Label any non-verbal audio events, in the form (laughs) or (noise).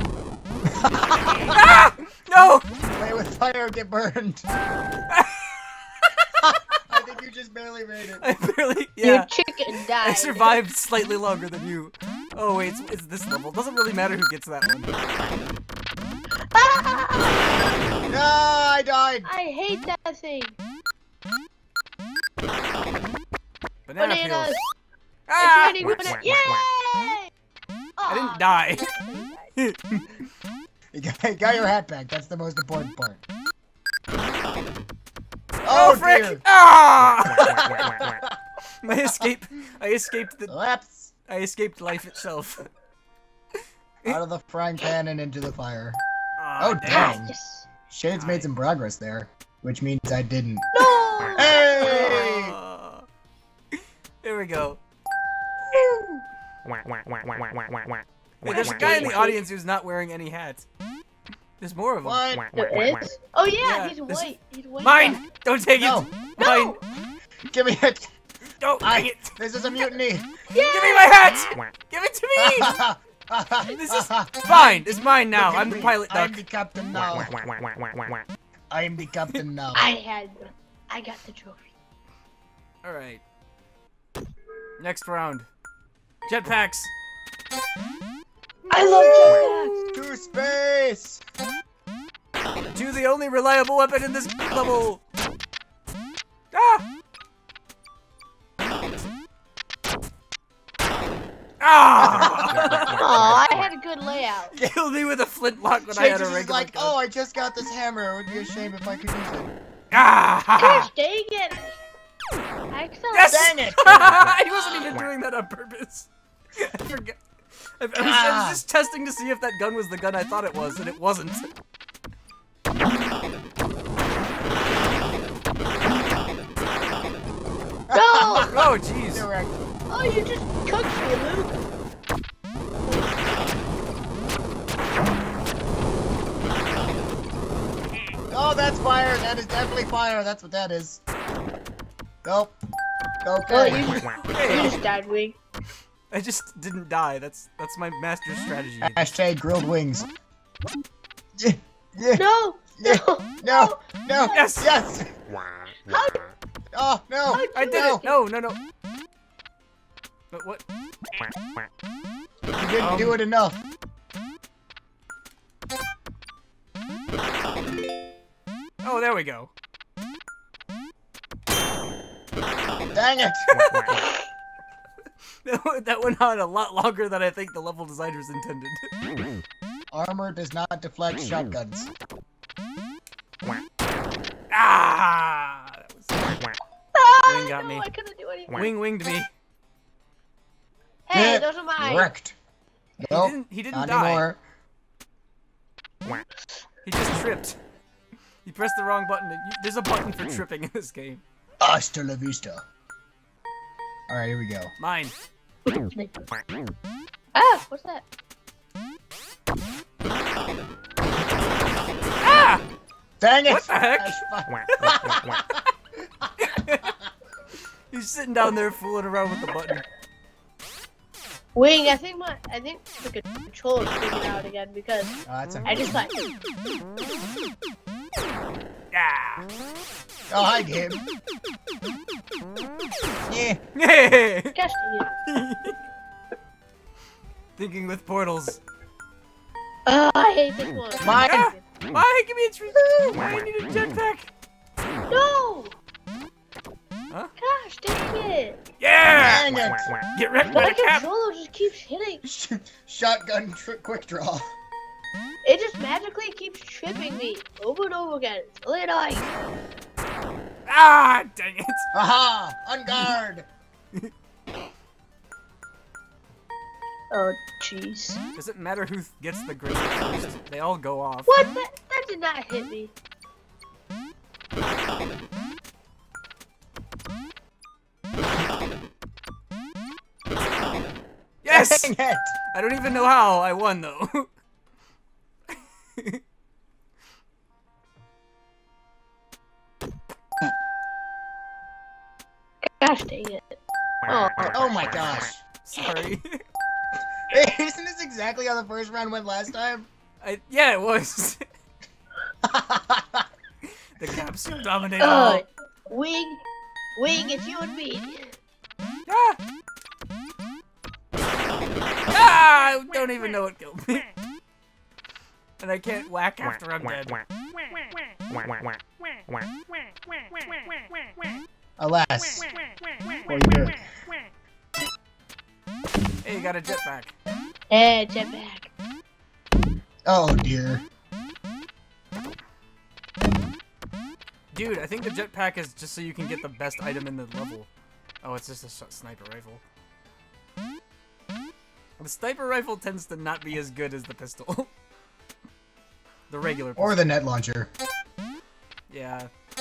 Ah! (laughs) No! Play with fire, get burned. (laughs) I think you just barely made it. I barely, yeah. Your chicken died. I survived slightly longer than you. Oh wait, it's, it's this level. Doesn't really matter who gets that one. Ah! (laughs) No, I died. I hate that thing. Banana Bananas. peels. It's Ah! raining bananas. Yay! I didn't die. (laughs) You got, you got your hat back. That's the most important part. Oh, Oh, frick! dear. Ah! (laughs) My escape. I escaped the. Laps I escaped life itself. (laughs) out of the frying pan and into the fire. Aw, Oh, dang. Yes. Shades made some progress there, which means I didn't. No. Hey! Aw. There we go. Hey, there's a guy in the audience who's not wearing any hats. There's more of them. What? There is? Oh yeah, Yeah, he's this- white. He's white. Mine! Don't take No. it! No. Mine! Give me it! Don't I, take it! this is a mutiny! Give me my hat! Give it to me! (laughs) this is Fine, it's mine now. I'm the pilot I'm the captain now. I am the captain now. I had. I got the trophy. Alright. Next round. Jetpacks! I love jetpacks. To space! To the only reliable weapon in this level! Ah! Ah! (laughs) Aw, I had a good layout. (laughs) Killed me with a flintlock when I had a is just regular like, gun. oh, I just got this hammer. It would be a shame if I could use it. Ah! Gosh dang it. Excellent. Yes! Dang it! (laughs) I wasn't even doing that on purpose. (laughs) I forgot. I, I was, I Ah. was just testing to see if that gun was the gun I thought it was, and it wasn't. (laughs) No! Oh, jeez. Oh, you just cooked me, Luke. Oh, that's fire. That is definitely fire. That's what that is. Nope. Go, Okay. you just, (laughs) you Hey, just died, Wing. I just didn't die. That's that's my master strategy. Hashtag grilled wings. Yeah, yeah, No! yeah. No! No, no, Yes. yes. How, Oh, no. I you did No. it. No, no, no. But what? You didn't Um, do it enough. Oh, there we go. Dang it. (laughs) That that went on a lot longer than I think the level designers intended. Armor does not deflect shotguns. ah! That was Ah, Wing got no, me. I couldn't do anything. wing winged me. Hey, Yeah, those are mine. Wrecked. He Nope. didn't. He didn't die. anymore. He just tripped. You pressed the wrong button. You, there's a button for tripping in this game. Hasta la vista. Alright, here we go. Mine. Ah, what's that? Ah! Dang it! What the heck? (laughs) He's sitting down there fooling around with the button. Wing, I think my, I think the controller's figured out again because Oh, that's I just like, Ah! Oh, hi, game. Yeah. Gosh dang it. Thinking with portals. Oh, I hate this one. Mine. Ah! Why? Give me a treat. I need a jetpack. No! Huh? Gosh dang it! Yeah! Dang it. Get wrecked by My the cap. controller just keeps hitting. (laughs) Shotgun tri- quick draw. It just magically keeps tripping me over and over again. It's really annoying. Ah! Dang it. Aha! On guard! Oh, jeez. Does it matter who gets the grenade first? They all go off. What? That, that did not hit me. Yes! Dang it! I don't even know how I won though. (laughs) Gosh dang it. Oh, Oh my gosh. Sorry. Isn't this exactly how the first round went last time? I, yeah, it was. the capsule dominated uh, all. wing, wing, it's you and me. Ah! Ah! I don't even know what killed me. And I can't whack after I'm dead. Alas. For you. Hey, you got a jetpack. Hey, jetpack. Oh dear. Dude, I think the jetpack is just so you can get the best item in the level. Oh, it's just a sniper rifle. The sniper rifle tends to not be as good as the pistol. (laughs) the regular pistol. Or the net launcher. Yeah.